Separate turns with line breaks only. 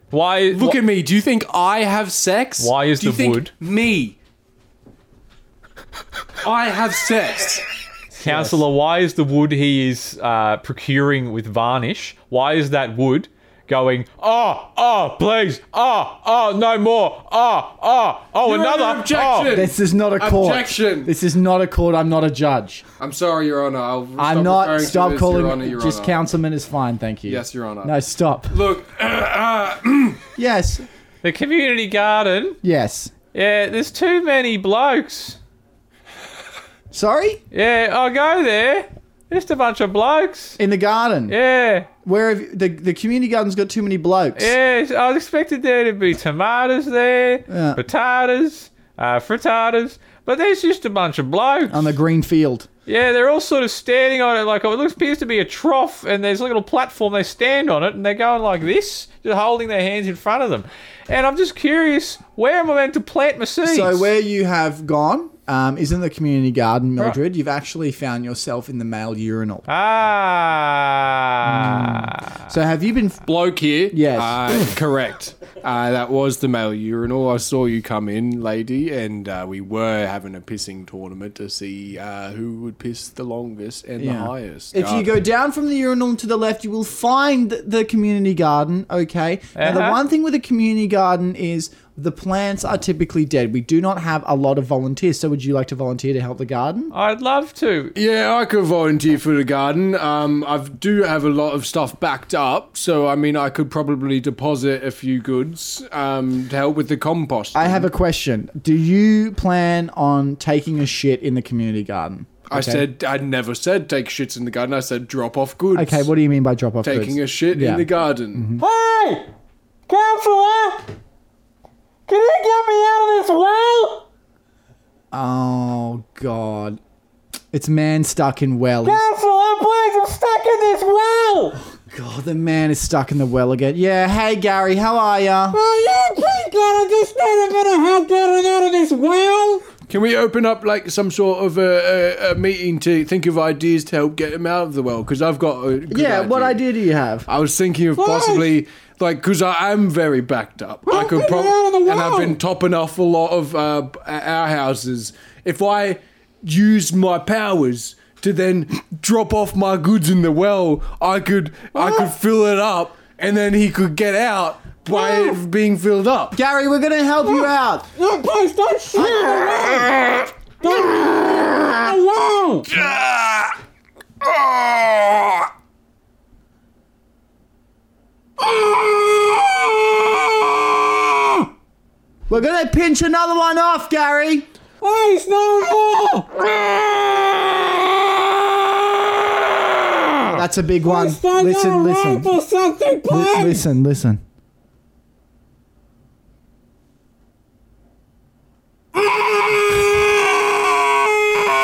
Why?
Look at me. Do you think I have sex?
Why is
Do you
the
think
wood-
Me. I have sex.
Counselor, why is the wood he is uh, procuring with varnish? Why is that wood going? Oh, oh, please, oh, oh, no more, oh, oh, oh,
Your
another
Honor,
oh."
objection.
this is not a court.
Objection.
This is not a court. I'm not a judge.
I'm sorry, Your Honor. I'll stop
I'm
referring
not.
to
Stop
this,
calling.
Your Honor, Your
just
Honor.
councilman is fine. Thank you.
Yes, Your Honor.
No, stop.
Look, uh,
Yes.
The community garden.
Yes.
Yeah, there's too many blokes.
Sorry?
Yeah, I'll go there. Just a bunch of blokes.
In the garden.
Yeah,
Where have you, the the community garden's got too many blokes.
yeah. I was expected there to be tomatoes there,
Yeah.
potatoes, uh, frittatas, but there's just a bunch of blokes.
On the green field.
Yeah, they're all sort of standing on it like oh, it looks appears to be a trough, and there's a little platform. They stand on it, and they're going like this, just holding their hands in front of them. And I'm just curious, where am I meant to plant my seeds?
So where you have gone um, is in the community garden,
Right.
Mildred. You've actually found yourself in the male urinal.
Ah.
So have you been?
bloke here.
Yes.
Uh, correct. Uh, that was the male urinal. I saw you come in, lady, and uh, we were having a pissing tournament to see uh, who would piss the longest and the
Yeah.
highest.
If
Uh,
you go down from the urinal to the left, you will find the community garden. Okay. Now the
Uh-huh.
one thing with a community garden is the plants are typically dead. We do not have a lot of volunteers. So would you like to volunteer to help the garden?
I'd love to.
Yeah, I could volunteer for the garden. Um, I do have a lot of stuff backed up, so I mean, I could probably deposit a few goods um, to help with the compost.
I have a question. Do you plan on taking a shit in the community garden?
I
Okay.
said I never said take shits in the garden. I said drop off goods.
Okay, what do you mean by drop off?
taking a shit
Yeah. Mm-hmm.
in the garden?
Hey, counselor, can you get me out of this well?
Oh god. It's man stuck in well. He's-
Counselor, please, I'm stuck in this well.
God, the man is stuck in the well again. Yeah, hey Gary, how are ya?
Oh, you keep going. I just need a bit of help getting out of this well.
Can we open up like some sort of a, a, a meeting to think of ideas to help get him out of the well? Because I've got a good
Yeah, what
idea.
idea do you have?
I was thinking of possibly like because I am very backed up. I could
get me out of the
probably and I've
well.
been topping off a lot of uh, our houses. If I use my powers to then drop off my goods in the well, I could I could fill it up, and then he could get out by it being filled up.
Gary, we're gonna help you out.
No, please, don't shit in the well. Don't alone.
We're gonna pinch another one off, Gary.
Please, no more.
Oh.
That's a big one.
Don't
Listen, listen.
or
Li-
something, please.
listen, listen.
Ah!